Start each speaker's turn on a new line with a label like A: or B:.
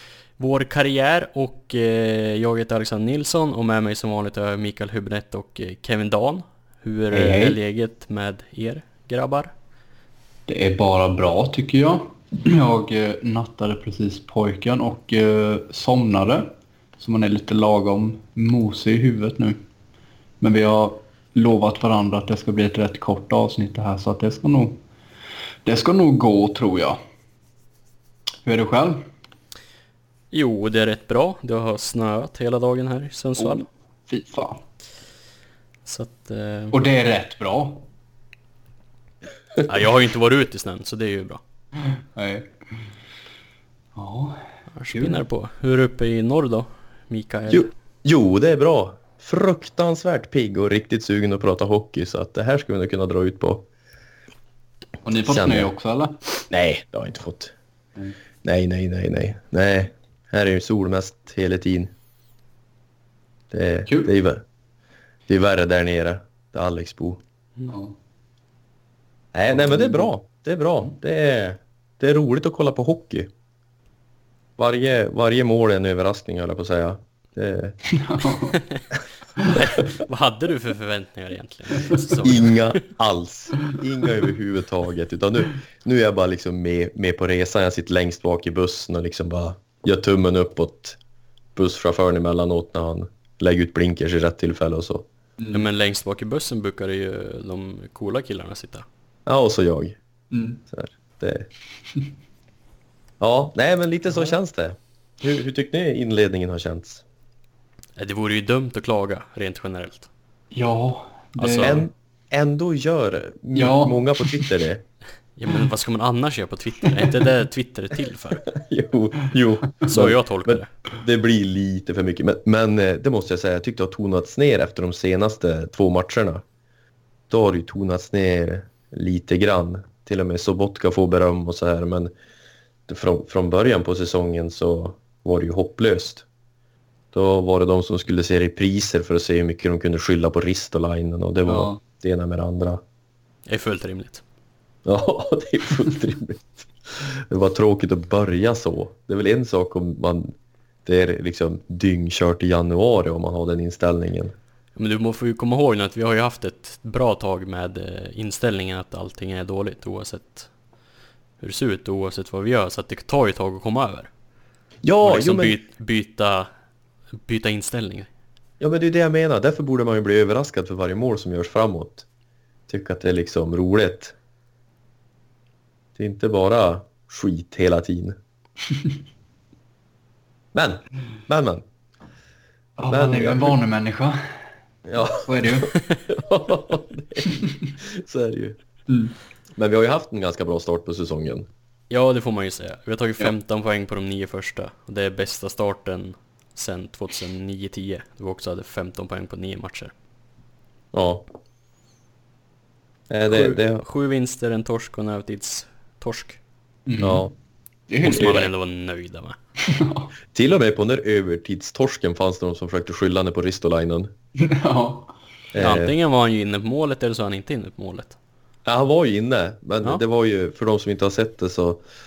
A: vår karriär och eh, jag heter Alexander Nilsson och med mig som vanligt jag Mikael Hübinette och eh, Kevin Dan. Hur
B: Hej, hej.
A: är läget med er grabbar?
B: Det är bara bra tycker jag. Jag eh, nattade precis pojken och somnade. Så man är lite lagom mosig i huvudet nu. Men vi har lovat varandra att det ska bli ett rätt kort avsnitt det här så att det ska nog, det ska nog gå tror jag. Hur är det själv?
A: Jo, det är rätt bra. Det har snöat hela dagen här i Sundsvall.
B: Oh, fy fan.
A: Så att... Eh,
B: Och det är rätt bra.
A: ja, jag har ju inte varit ute i snön så det är ju bra.
B: Nej. Ja.
A: Spinnar det på. Hur är uppe i norr då? Mikael?
C: Jo, jo, det är bra. Fruktansvärt pigg och riktigt sugen att prata hockey så att det här ska vi nog kunna dra ut på.
B: Har ni fått snö
C: jag.
B: också eller?
C: Nej, det har jag inte fått.
B: Mm.
C: Nej, nej, nej, nej. Nej, här är ju sol mest hela tiden. Det är,
B: Kul.
C: Det är, det är värre där nere, där Alex bor.
B: Ja.
C: Nej, nej, men det är bra. Det är bra. Det är, det är roligt att kolla på hockey. Varje, varje mål är en överraskning, höll jag på att säga. Det är
A: Vad hade du för förväntningar egentligen?
C: inga alls. Inga överhuvudtaget. Utan nu, nu är jag bara liksom med, med på resan. Jag sitter längst bak i bussen och liksom bara gör tummen uppåt busschauffören emellanåt när han lägger ut blinkers i rätt tillfälle och så.
A: Ja, men längst bak i bussen brukar det ju de coola killarna sitta.
C: Ja, och så jag.
B: Mm.
C: Så här, det... Ja, nej men lite så känns det. Hur, hur tyckte ni inledningen har känts?
A: Det vore ju dumt att klaga rent generellt.
B: Ja. Det...
A: Alltså-
C: Än, ändå gör
B: Ja.
C: många på Twitter det.
A: Ja men vad ska man annars göra på Twitter? Är inte det Twitter är till för?
C: jo, jo.
A: Så
C: Men-
A: jag tolkar det.
C: Det blir lite för mycket. Men, men eh, det måste jag säga, jag tyckte det har tonats ner efter de senaste två matcherna. Då har det ju tonats ner lite grann. Till och med Sobotka får beröm och så här. Men från, från början på säsongen så var det ju hopplöst. Då var det de som skulle se repriser för att se hur mycket de kunde skylla på Ristolainen och det var
B: Ja.
C: det ena med det andra.
A: Det är fullt rimligt.
C: Ja, det är fullt rimligt. Det var tråkigt att börja så. Det är väl en sak om man det är liksom dyngkört i januari om man har den inställningen.
A: Men du får ju komma ihåg nu att vi har ju haft ett bra tag med eh, inställningen att allting är dåligt oavsett hur det ser ut och oavsett vad vi gör. Så att det tar ju ett tag att komma över.
C: Ja,
A: och liksom
C: jo, men,
A: byt, byta, byta inställning.
C: ja, men det är det jag menar. Därför borde man ju bli överraskad för varje mål som görs framåt. Tycka att det är liksom roligt. Det är inte bara skit hela tiden. Men, men, men.
B: Ja,
C: Men-
B: man är ju en vanemänniska.
C: Ja,
B: Så är det ju.
C: så är det ju.
B: Mm.
C: Men vi har ju haft en ganska bra start på säsongen.
A: Ja, det får man ju säga. Vi har tagit
B: Ja.
A: 15 poäng på de nio första. Och det är bästa starten sedan 2009-10. Då vi också hade 15 poäng på nio matcher.
C: Ja. Eh, Det,
A: sju,
C: det,
A: sju vinster, en torsk och en övertidstorsk.
B: Mm.
C: ja.
B: Det är
A: Måste man väl ändå vara nöjda med.
C: Till och med på den där övertidstorsken fanns det de som försökte skylla henne på Ristolainen.
B: Ja.
C: Eh,
A: Antingen var han ju inne på målet eller så var han inte inne på målet.
C: ja, han var ju inne, men
A: Ja.
C: det var ju, för de som inte har sett det så,